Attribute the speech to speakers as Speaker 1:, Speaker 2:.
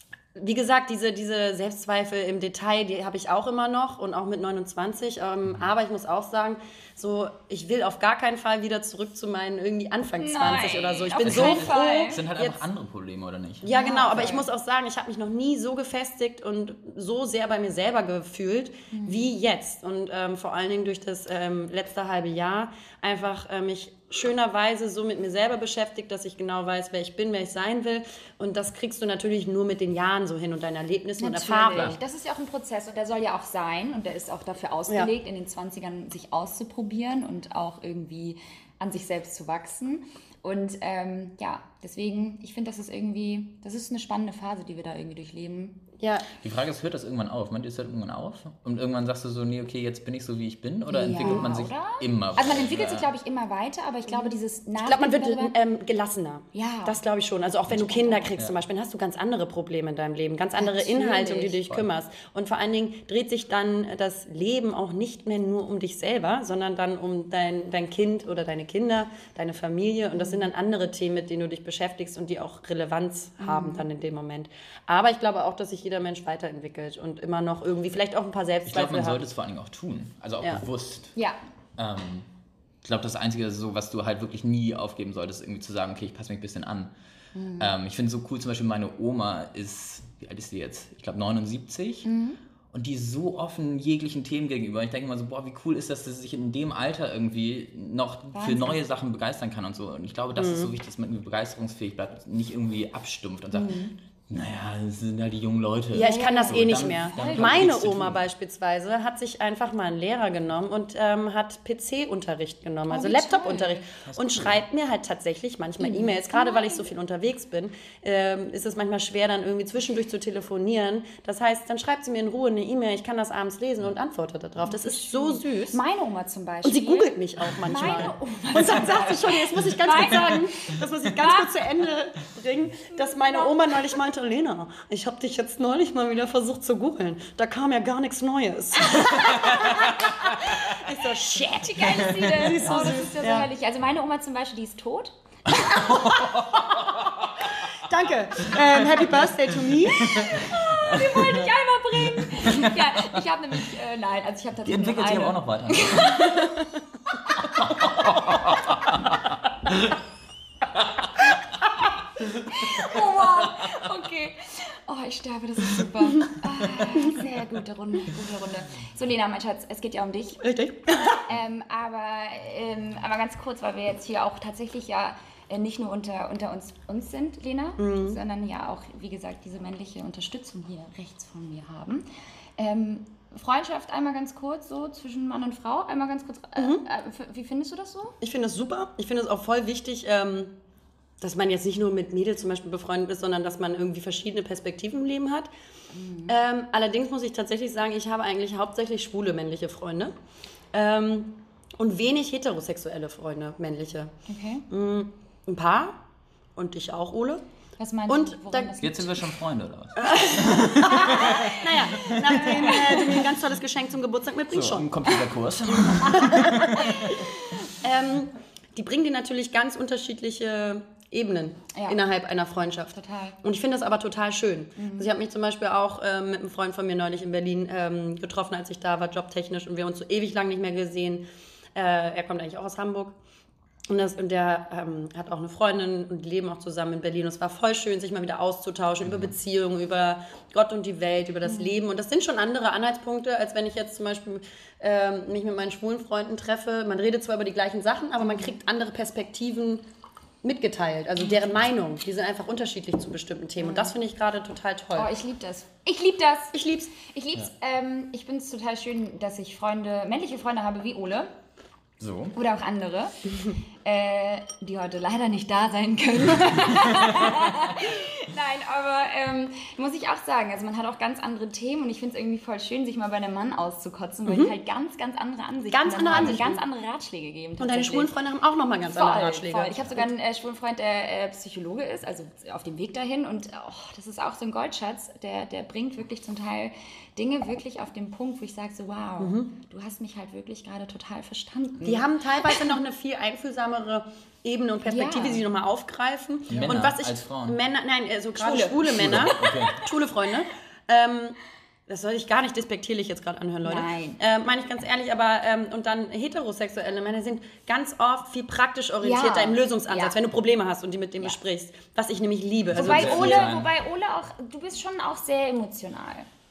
Speaker 1: wie gesagt, diese, diese Selbstzweifel im Detail, die habe ich auch immer noch und auch mit 29. Ähm, aber ich muss auch sagen, so, ich will auf gar keinen Fall wieder zurück zu meinen irgendwie Anfang 20 oder so. Ich bin so froh.
Speaker 2: Fall.
Speaker 3: es sind halt
Speaker 1: jetzt-
Speaker 3: einfach andere Probleme, oder nicht?
Speaker 1: Ja, genau, aber ich muss auch sagen, ich habe mich noch nie so gefestigt und so sehr bei mir selber gefühlt wie jetzt. Und ähm, vor allen Dingen durch das ähm, letzte halbe Jahr einfach äh, mich schönerweise so mit mir selber beschäftigt, dass ich genau weiß, wer ich bin, wer ich sein will. Und das kriegst du natürlich nur mit den Jahren so hin und deinen Erlebnissen und Erfahrungen.
Speaker 2: Natürlich. Das ist ja auch ein Prozess und der soll ja auch sein und der ist auch dafür ausgelegt, in den 20ern sich auszuprobieren und auch irgendwie an sich selbst zu wachsen. Und ähm, ja, deswegen, ich finde, das ist irgendwie, das ist eine spannende Phase, die wir da irgendwie durchleben.
Speaker 1: Ja,
Speaker 3: Die Frage ist, hört das irgendwann auf? Meint ihr, es hört irgendwann auf? Und irgendwann sagst du so, nee, okay, jetzt bin ich so, wie ich bin? Oder
Speaker 2: Ja,
Speaker 3: entwickelt man sich
Speaker 2: oder?
Speaker 3: immer
Speaker 2: Also man entwickelt sich,
Speaker 3: weiter?
Speaker 2: glaube ich, immer weiter, aber ich glaube, dieses
Speaker 1: ich glaube, man wird ähm, gelassener.
Speaker 2: Ja.
Speaker 1: Das glaube ich schon. Also auch wenn du Kinder kriegst zum Beispiel, dann hast du ganz andere Probleme in deinem Leben, ganz andere
Speaker 2: Natürlich.
Speaker 1: Inhalte, um die du dich
Speaker 3: Voll.
Speaker 1: kümmerst. Und vor allen Dingen dreht sich dann das Leben auch nicht mehr nur um dich selber, sondern dann um dein, dein Kind oder deine Kinder, deine Familie. Und das sind dann andere Themen, mit denen du dich beschäftigst und die auch Relevanz haben dann in dem Moment. Aber ich glaube auch, dass sich jeder Mensch weiterentwickelt und immer noch irgendwie vielleicht auch ein paar
Speaker 3: Ich glaube,
Speaker 1: Selbstzweifel
Speaker 3: man sollte es vor allen Dingen auch tun. Also auch
Speaker 1: Ja.
Speaker 3: bewusst.
Speaker 2: Ja,
Speaker 3: Ähm, ich glaube, das Einzige, so, was du halt wirklich nie aufgeben solltest, irgendwie zu sagen, okay, ich passe mich ein bisschen an. Ähm, ich finde so cool, zum Beispiel meine Oma ist, wie alt ist die jetzt? Ich glaube 79. Und Und die so offen jeglichen Themen gegenüber. Ich denke immer so, boah, wie cool ist das, dass sie sich in dem Alter irgendwie noch für
Speaker 2: Wahnsinn.
Speaker 3: neue Sachen begeistern kann und so. Und ich glaube, das ist so wichtig, dass man irgendwie begeisterungsfähig bleibt, nicht irgendwie abstumpft und sagt, naja, das sind ja die jungen Leute.
Speaker 1: Ja, ich kann das
Speaker 3: So,
Speaker 1: eh nicht
Speaker 3: damit-
Speaker 1: mehr.
Speaker 3: damit hat
Speaker 1: Meine Oma beispielsweise hat sich einfach mal einen Lehrer genommen und ähm, hat PC-Unterricht genommen, also
Speaker 2: wie
Speaker 1: Laptop-Unterricht. Und schreibt mir halt tatsächlich manchmal
Speaker 2: Mhm.
Speaker 1: E-Mails. Gerade weil ich so viel unterwegs bin, ähm, ist es manchmal schwer, dann irgendwie zwischendurch zu telefonieren. Das heißt, dann schreibt sie mir in Ruhe eine E-Mail, ich kann das abends lesen und antworte darauf. Das ist so süß.
Speaker 2: Meine Oma zum Beispiel.
Speaker 1: Und sie googelt mich auch manchmal.
Speaker 2: Meine Oma
Speaker 1: Und dann sagt sie schon, jetzt muss ich ganz kurz sagen, das muss ich ganz kurz zu Ende bringen, dass meine Oma neulich meinte, Lena, ich habe dich jetzt neulich mal wieder versucht zu googeln. Da kam ja gar nichts Neues. ich so, shit.
Speaker 2: Wie geil ist sie denn?
Speaker 1: Sie ist so
Speaker 2: oh, das
Speaker 1: süß,
Speaker 2: ist ja so
Speaker 1: ja.
Speaker 2: herrlich. Also meine Oma zum Beispiel, die ist tot.
Speaker 1: Danke. Ähm, happy Birthday to me.
Speaker 2: Die wollte ich einmal bringen. Ja, ich habe nämlich, äh, nein, also ich habe
Speaker 3: Die
Speaker 2: tatsächlich
Speaker 3: entwickelt sich aber auch noch weiter.
Speaker 2: Oh, wow. Okay. Oh, ich sterbe, das ist super. Ah, sehr gute Runde, gute Runde. So, Lena, mein Schatz, es geht ja um dich.
Speaker 1: Richtig.
Speaker 2: Ähm, aber, ähm, aber ganz kurz, weil wir jetzt hier auch tatsächlich ja äh, nicht nur unter, unter uns, uns sind, Lena, sondern ja auch, wie gesagt, diese männliche Unterstützung hier rechts von mir haben. Ähm, Freundschaft einmal ganz kurz, so zwischen Mann und Frau, einmal ganz kurz. Äh, äh, f- wie findest du das so?
Speaker 1: Ich finde es super. Ich finde es auch voll wichtig, ähm, dass man jetzt nicht nur mit Mädels zum Beispiel befreundet ist, sondern dass man irgendwie verschiedene Perspektiven im Leben hat. Ähm, allerdings muss ich tatsächlich sagen, ich habe eigentlich hauptsächlich schwule männliche Freunde ähm, und wenig heterosexuelle Freunde, männliche.
Speaker 2: Okay.
Speaker 1: Mm, Ein paar und ich auch, Ole.
Speaker 2: Was meinst
Speaker 1: Und
Speaker 2: du,
Speaker 1: da-
Speaker 2: das
Speaker 3: Jetzt sind wir schon Freunde, oder was?
Speaker 1: Naja, nachdem äh, du mir ein ganz tolles Geschenk zum Geburtstag mitbringst,
Speaker 3: So,
Speaker 1: schon.
Speaker 3: im Computerkurs.
Speaker 1: Ähm, die bringen dir natürlich ganz unterschiedliche Ebenen
Speaker 2: Ja.
Speaker 1: innerhalb einer Freundschaft.
Speaker 2: Total.
Speaker 1: Und ich finde das aber total schön. Also ich habe mich zum Beispiel auch ähm, mit einem Freund von mir neulich in Berlin ähm, getroffen, als ich da war, jobtechnisch. Und wir haben uns so ewig lang nicht mehr gesehen. Äh, er kommt eigentlich auch aus Hamburg. Und, das, und der ähm, hat auch eine Freundin und die leben auch zusammen in Berlin. Und es war voll schön, sich mal wieder auszutauschen über Beziehungen, über Gott und die Welt, über das Leben. Und das sind schon andere Anhaltspunkte, als wenn ich jetzt zum Beispiel ähm, mich mit meinen schwulen Freunden treffe. Man redet zwar über die gleichen Sachen, aber man kriegt andere Perspektiven mitgeteilt. Also deren Meinung. Die sind einfach unterschiedlich zu bestimmten Themen. Und das finde ich gerade total toll.
Speaker 2: Oh, ich liebe das. Ich liebe das.
Speaker 1: ich lieb's.
Speaker 2: Ich lieb's. Ähm, ich finde es total schön, dass ich Freunde, männliche Freunde habe wie Ole
Speaker 3: So.
Speaker 2: oder auch andere, äh, die heute leider nicht da sein können. Nein, aber ähm, muss ich auch sagen, also man hat auch ganz andere Themen und ich finde es irgendwie voll schön, sich mal bei einem Mann auszukotzen, weil die halt ganz, ganz andere Ansichten
Speaker 1: Mhm. Ganz andere Ansichten.
Speaker 2: ganz andere Ratschläge geben.
Speaker 1: Und deine schwulen Freunde haben auch nochmal ganz
Speaker 2: Voll,
Speaker 1: andere Ratschläge.
Speaker 2: voll. Ich habe sogar einen äh, schwulen Freund, der äh, Psychologe ist, also auf dem Weg dahin. Und oh, das ist auch so ein Goldschatz, der, der bringt wirklich zum Teil Dinge wirklich auf den Punkt, wo ich sage so, wow, du hast mich halt wirklich gerade total verstanden.
Speaker 1: Mhm. Die haben teilweise noch eine viel einfühlsamere Ebene und Perspektive,
Speaker 2: Ja.
Speaker 1: die sie nochmal aufgreifen.
Speaker 3: Männer
Speaker 1: und was ich
Speaker 3: als Frauen?
Speaker 1: Männer, nein, also gerade
Speaker 2: Schwule.
Speaker 1: schwule Männer,
Speaker 3: okay.
Speaker 1: schwule Freunde. Ähm, das soll ich gar nicht despektierlich jetzt gerade anhören, Leute.
Speaker 2: Nein.
Speaker 1: Ähm, Meine ich ganz ehrlich, aber ähm, und dann heterosexuelle Männer sind ganz oft viel praktisch orientierter
Speaker 2: Ja.
Speaker 1: im Lösungsansatz,
Speaker 2: Ja.
Speaker 1: wenn du Probleme hast und die mit dem besprichst. Was ich nämlich liebe. Also
Speaker 2: Wobei
Speaker 3: sehr
Speaker 2: Ole, wobei Ole auch, du bist schon auch sehr emotional.